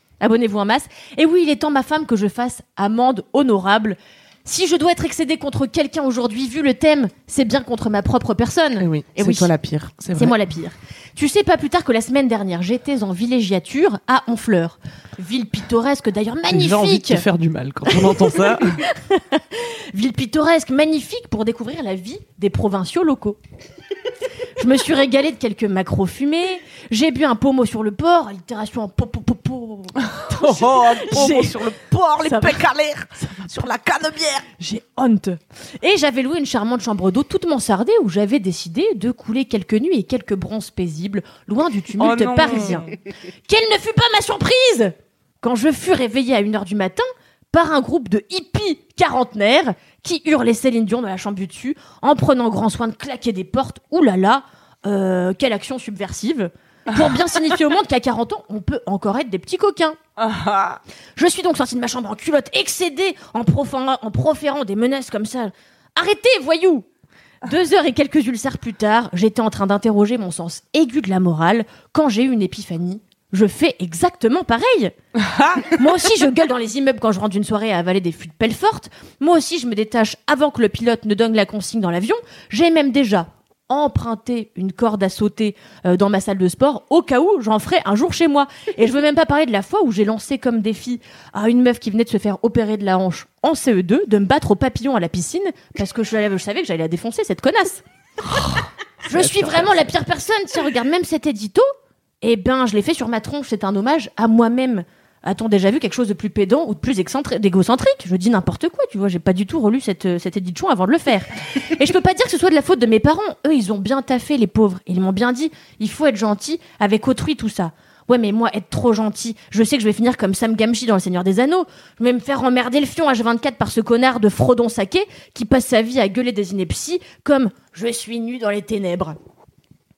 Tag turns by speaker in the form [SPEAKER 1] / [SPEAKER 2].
[SPEAKER 1] Abonnez-vous en masse. Et oui, il est temps, ma femme, que je fasse amende honorable. Si je dois être excédée contre quelqu'un aujourd'hui, vu le thème, c'est bien contre ma propre personne.
[SPEAKER 2] Eh oui,
[SPEAKER 1] Eh
[SPEAKER 2] c'est
[SPEAKER 1] oui.
[SPEAKER 2] toi la pire. C'est
[SPEAKER 1] C'est
[SPEAKER 2] vrai.
[SPEAKER 1] moi la pire. Tu sais, pas plus tard que la semaine dernière, j'étais en villégiature à Honfleur. Ville pittoresque, d'ailleurs
[SPEAKER 2] J'ai envie de
[SPEAKER 1] magnifique.
[SPEAKER 2] te faire du mal quand on entend ça.
[SPEAKER 1] Ville pittoresque, magnifique pour découvrir la vie des provinciaux locaux. Je me suis régalée de quelques macros fumés. J'ai bu un pommeau sur le port, allitération en po po po po.
[SPEAKER 2] Oh, oh,
[SPEAKER 1] J'ai-
[SPEAKER 2] oh, sur le port, les
[SPEAKER 1] Ça va.
[SPEAKER 2] pecs à l'air, sur la canebière.
[SPEAKER 1] J'ai honte. Et j'avais loué une charmante chambre d'eau toute mansardée où j'avais décidé de couler quelques nuits et quelques bronzes paisibles loin du tumulte
[SPEAKER 2] Oh non.
[SPEAKER 1] parisien. Quelle ne fut pas ma surprise quand je fus réveillée à 1h du matin par un groupe de hippies quarantenaires qui hurlaient Céline Dion dans la chambre du dessus en prenant grand soin de claquer des portes. Ouh là là, euh, quelle action subversive pour bien signifier au monde qu'à 40 ans, on peut encore être des petits coquins. Ah, Je suis donc sortie de ma chambre en culotte, excédée, en, proférant- en proférant des menaces comme ça. Arrêtez, voyou Deux heures et quelques ulcères plus tard, j'étais en train d'interroger mon sens aigu de la morale quand j'ai eu une épiphanie. Je fais exactement pareil. Moi aussi, je gueule dans les immeubles quand je rentre d'une soirée à avaler des fûts de pelle forte. Moi aussi, je me détache avant que le pilote ne donne la consigne dans l'avion. J'ai même déjà emprunté une corde à sauter euh, dans ma salle de sport au cas où j'en ferai un jour chez moi. Et je veux même pas parler de la fois où j'ai lancé comme défi à une meuf qui venait de se faire opérer de la hanche en CE2 de me battre au papillon à la piscine parce que je, je savais que j'allais la défoncer, cette connasse. je suis vraiment la pire personne. Si regarde même cet édito, eh ben, je l'ai fait sur ma tronche. C'est un hommage à moi-même. A-t-on déjà vu quelque chose de plus pédant ou de plus excentré- d'égocentrique Je dis n'importe quoi, tu vois, j'ai pas du tout relu cette, euh, cette édition avant de le faire. Et je peux pas dire que ce soit de la faute de mes parents. Eux, ils ont bien taffé, les pauvres. Ils m'ont bien dit, il faut être gentil avec autrui, tout ça. Ouais, mais moi, être trop gentil, je sais que je vais finir comme Sam Gamgee dans Le Seigneur des Anneaux. Je vais me faire emmerder le fion H24 par ce connard de Frodon Saké qui passe sa vie à gueuler des inepties comme « Je suis nu dans les ténèbres ».